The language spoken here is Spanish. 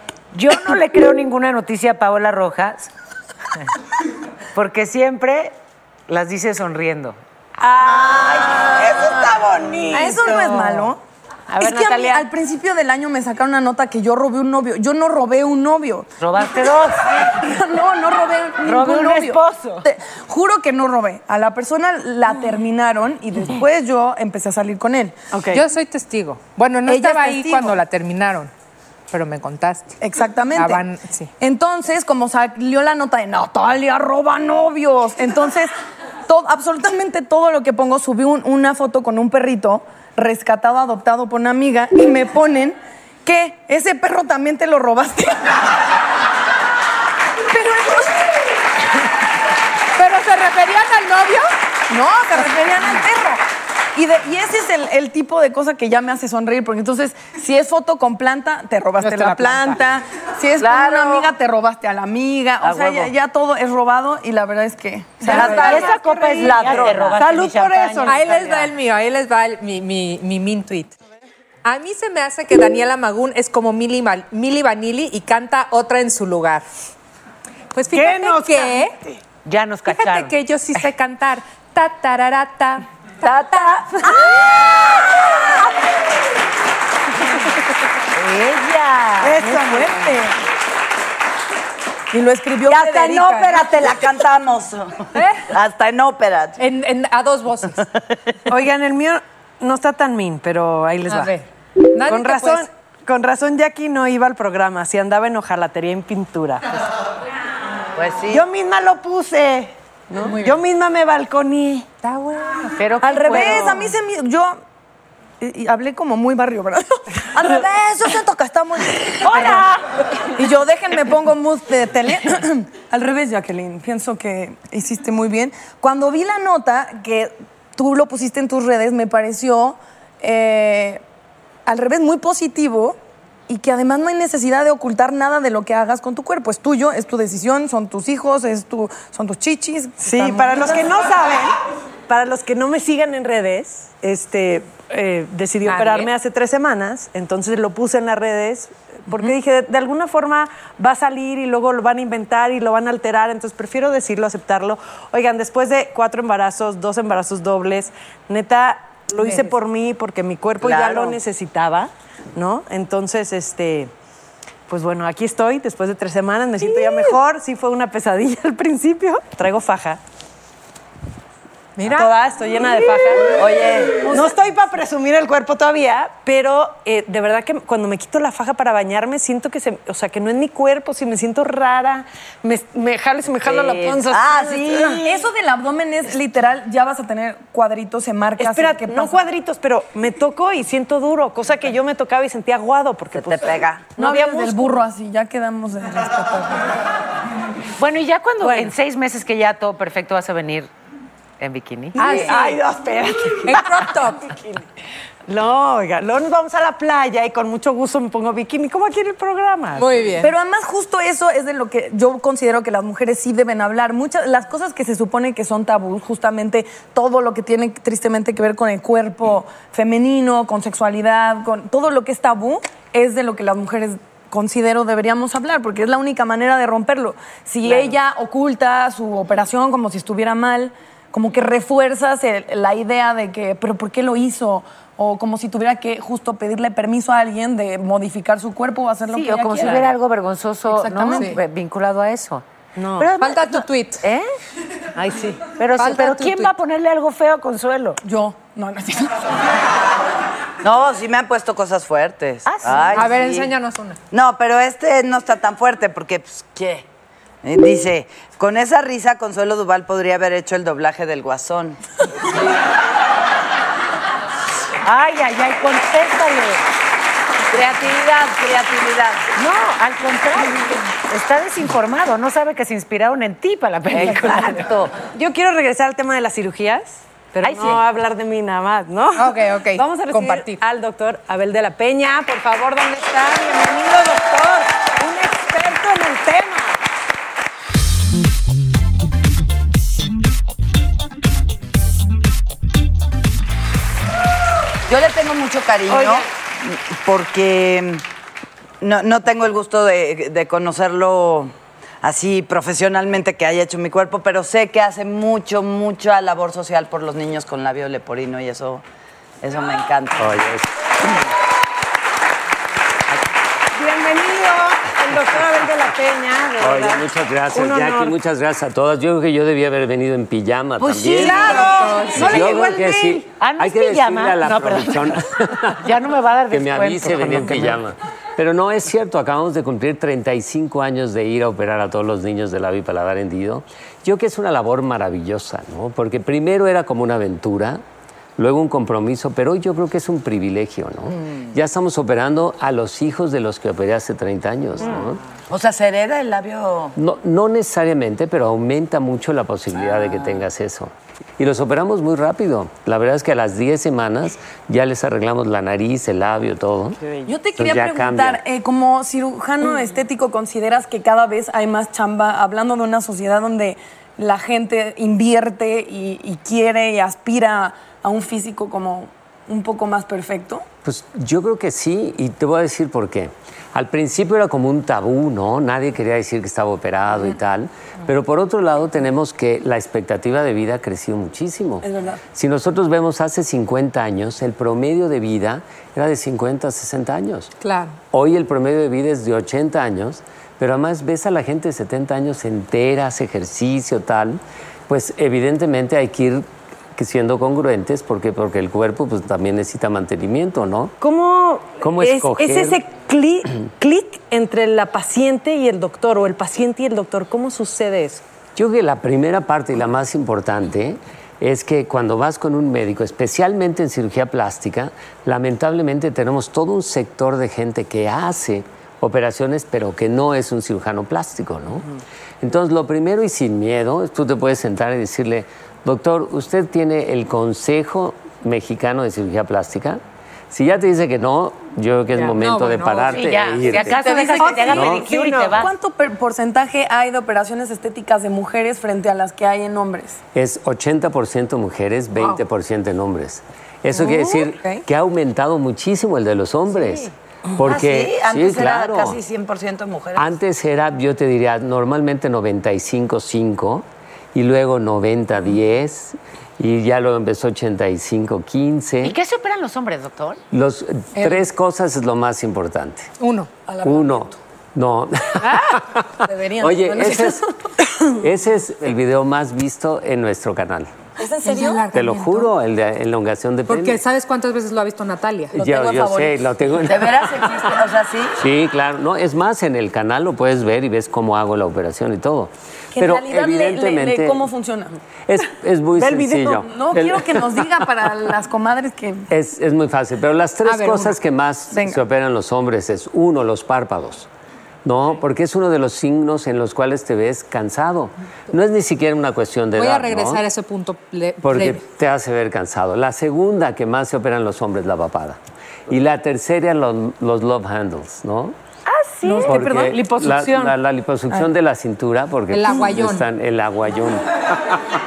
yo no le creo ninguna noticia a Paola Rojas porque siempre las dice sonriendo. eso está bonito. Ah, Eso no es malo. A ver, es que a mí, Natalia. al principio del año me sacaron una nota que yo robé un novio. Yo no robé un novio. Robaste dos. No, no robé ningún Robé un novio. esposo. Te- juro que no robé. A la persona la terminaron y después yo empecé a salir con él. yo soy testigo. Bueno, no Ella es estaba ahí testigo. cuando la terminaron, pero me contaste. Exactamente. La van- sí. Entonces, como salió la nota de Natalia roba novios, entonces to- absolutamente todo lo que pongo, subí un- una foto con un perrito rescatado, adoptado por una amiga y me ponen que ese perro también te lo robaste. Pero ¿Pero se referían al novio? no, no, se referían al perro. Y, de- y ese es el, el tipo de cosa que ya me hace sonreír, porque entonces, si es foto con planta, te robaste Nuestra la planta. Si es con una amiga, te robaste a la amiga. O A sea, ya, huevo. ya todo es robado y la verdad es que. Natalia, esa copa es ladrona. Salud por eso, Ahí les Natalia. va el mío, ahí les va el- mi, mi, mi mean tweet. A mí se me hace que Daniela Magún es como Mili, Mal- Mili Vanilli y canta otra en su lugar. Pues fíjate que... Ya nos Fíjate cacharon. que yo sí sé cantar. Ta, tararata, ta, ta. ¡Ella! Eso, fuerte. Y lo escribió Y hasta en Federica, ¿no? ópera te la cantamos. Hasta en ópera. a dos voces. Oigan, el mío no está tan mean, pero ahí les A va. ver. Nadie Con te razón, puede- con razón Jackie no iba al programa, si andaba en hojalatería en pintura. Pues sí. Yo misma lo puse. ¿no? Muy bien. Yo misma me balconí. Está bueno. Pero Al qué revés, bueno. a mí se me. Yo. y- y hablé como muy barrio, ¿verdad? Al revés, yo siento que está muy. ¡Hola! Y yo, déjenme, pongo mood de tele. Al revés, Jacqueline, pienso que hiciste muy bien. Cuando vi la nota que tú lo pusiste en tus redes, me pareció eh, al revés muy positivo y que además no hay necesidad de ocultar nada de lo que hagas con tu cuerpo. Es tuyo, es tu decisión, son tus hijos, es tu, son tus chichis. Sí, para los que no saben, para los que no me sigan en redes, este, eh, decidí Ah, operarme bien. hace tres semanas, entonces lo puse en las redes porque dije, de, de alguna forma va a salir y luego lo van a inventar y lo van a alterar, entonces prefiero decirlo, aceptarlo. Oigan, después de cuatro embarazos, dos embarazos dobles, neta, lo hice Mereces. por mí porque mi cuerpo ya Claro. lo necesitaba, ¿no? Entonces, este... Pues bueno, aquí estoy, después de tres semanas me siento ya mejor. Sí fue una pesadilla al principio. Traigo faja. Mira. Toda, estoy llena de faja. Oye. no estoy para presumir el cuerpo todavía, pero eh, de verdad que cuando me quito la faja para bañarme, siento que se, o sea, que no es mi cuerpo, si me siento rara, me, me jalo y se me jala la panza. Ah, ah, Eso del abdomen es literal, ya vas a tener cuadritos, se marcas. Espera, ¿qué no pasa? cuadritos, pero me tocó y siento duro, cosa que yo me tocaba y sentía aguado porque pues, te pega. No, No había hables del músculo. burro así, ya quedamos de Bueno, y ya cuando Bueno. en seis meses que ya todo perfecto vas a venir en bikini. Ah, sí. Ay, no, espérate. En crop top. No, oiga, luego nos vamos a la playa y con mucho gusto me pongo bikini, como aquí en el programa. Pero además justo eso es de lo que yo considero que las mujeres sí deben hablar. Muchas las cosas que se supone que son tabú, justamente todo lo que tiene tristemente que ver con el cuerpo femenino, con sexualidad, con todo lo que es tabú es de lo que las mujeres considero deberíamos hablar porque es la única manera de romperlo. Si ella oculta su operación como si estuviera mal, como que refuerzas el- la idea de que, pero ¿por qué lo hizo? O como si tuviera que justo pedirle permiso a alguien de modificar su cuerpo o hacer lo Sí, que o ella como si quiera. hubiera algo vergonzoso ¿no? Exactamente. Eh, vinculado a eso. No. Pero, Falta tu tweet. ¿Eh? Ay, sí. Pero, sí, Falta pero tu ¿quién tweet. va a ponerle algo feo a Consuelo? Yo. No, no, No, sí me han puesto cosas fuertes. Ay, a ver, sí. enséñanos una. No, pero este no está tan fuerte porque, pues, ¿qué? Eh, Dice, con esa risa Consuelo Duval podría haber hecho el doblaje del Guasón. Ay, ay, ay, contéstale. Creatividad, creatividad. No, al contrario. Está desinformado, no sabe que se inspiraron en ti para la película. Exacto. Yo quiero regresar al tema de las cirugías, pero Ay, no sí. hablar de mí nada más, ¿no? Ok, ok. Vamos a recibir Compartir. al doctor Abel de la Peña. Por favor, ¿dónde está? Bienvenido, doctor. Un experto en el tema. Yo le tengo mucho cariño Oye. porque no, no tengo el gusto de, de conocerlo así profesionalmente que haya hecho mi cuerpo, pero sé que hace mucho, mucha labor social por los niños con labio leporino y eso, eso me encanta. Bienvenido, el doctor Abel de la Peña. de Oye, verdad. muchas gracias, Un honor. Jackie, muchas gracias a todas. Yo creo que yo debía haber venido en pijama Pues sí, también. claro. No le yo llegó creo el que mail. sí. Ah, ¿no Hay es que pijama? decirle a la No, perdón. producción Ya no me va a dar que me descuento. avise venir en pijama. Pero no es cierto, acabamos de cumplir 35 años de ir a operar a todos los niños de labio y paladar hendido. Yo creo que es una labor maravillosa, ¿no? Porque primero era como una aventura, luego un compromiso, pero hoy yo creo que es un privilegio, ¿no? Mm. Ya estamos operando a los hijos de los que operé hace 30 años, Mm. ¿no? O sea, ¿se hereda el labio? No, no necesariamente, pero aumenta mucho la posibilidad de que tengas eso. Y los operamos muy rápido. La verdad es que a las 10 semanas ya les arreglamos la nariz, el labio, todo. Yo te Entonces quería ya preguntar, cambia. eh, como cirujano estético, ¿consideras que cada vez hay más chamba, hablando de una sociedad donde la gente invierte y, y quiere y aspira a un físico como un poco más perfecto? Pues yo creo que sí, y te voy a decir por qué. Al principio era como un tabú, ¿no? Nadie quería decir que estaba operado y tal. Pero por otro lado tenemos que la expectativa de vida ha crecido muchísimo. Es verdad. Si nosotros vemos hace 50 años, el promedio de vida era de 50 a 60 años. Claro. Hoy el promedio de vida es de 80 años, pero además ves a la gente de 70 años entera, hace ejercicio, tal. Pues evidentemente hay que ir siendo congruentes porque, porque el cuerpo pues, también necesita mantenimiento, ¿no? ¿Cómo, ¿Cómo es, escoger? es ese cli- clic, entre la paciente y el doctor o el paciente y el doctor? ¿Cómo sucede eso? Yo creo que la primera parte y la más importante es que cuando vas con un médico, especialmente en cirugía plástica, lamentablemente tenemos todo un sector de gente que hace operaciones pero que no es un cirujano plástico, ¿no? Entonces, lo primero y sin miedo, tú te puedes sentar y decirle, doctor, usted tiene el Consejo Mexicano de Cirugía Plástica. Si ya te dice que no, yo creo que es Ya, no, momento de bueno, pararte sí, ya. e Si irte. acaso Te dejas dice que que te haga ¿No? Sí, no. ¿Cuánto per- porcentaje hay de operaciones estéticas de mujeres frente a las que hay en hombres? es 80% mujeres, 20% en hombres. Eso quiere decir ok. que ha aumentado muchísimo el de los hombres. Porque, ¿Ah, sí? Antes claro. era casi 100% mujeres. Antes era, yo te diría, normalmente 95-5 y luego 90-10 y ya luego empezó 85-15. ¿Y qué se operan los hombres, doctor? Los tres cosas es lo más importante. Uno. Uno, no, Deberían. Oye, Bueno, sí. ese es- ese es el video más visto en nuestro canal. ¿Es en serio? Te lo juro, el de elongación de pene. Porque ¿sabes cuántas veces lo ha visto Natalia? yo yo sé, lo tengo en existe? O sea, sí. Sí, claro. No, es más, en el canal lo puedes ver y ves cómo hago la operación y todo. Que Pero en realidad le- le- le- evidentemente ¿Cómo funciona? es, es muy Ve el sencillo. video. No El- quiero que nos diga para las comadres que. Es, es muy fácil, pero las A tres ver, cosas una. que más Venga. se operan los hombres es, uno, los párpados. No, porque es uno de los signos en los cuales te ves cansado. No es ni siquiera una cuestión de Voy edad, a ¿no? regresar a ese punto. ple- Porque plebe. te hace ver cansado. La segunda que más se operan los hombres, la papada. Y la tercera, lo- los love handles, ¿no? Ah, sí. Porque perdón, liposucción. La, la- la liposucción Ay. de la cintura, porque El pues, aguayón. están- el aguayón.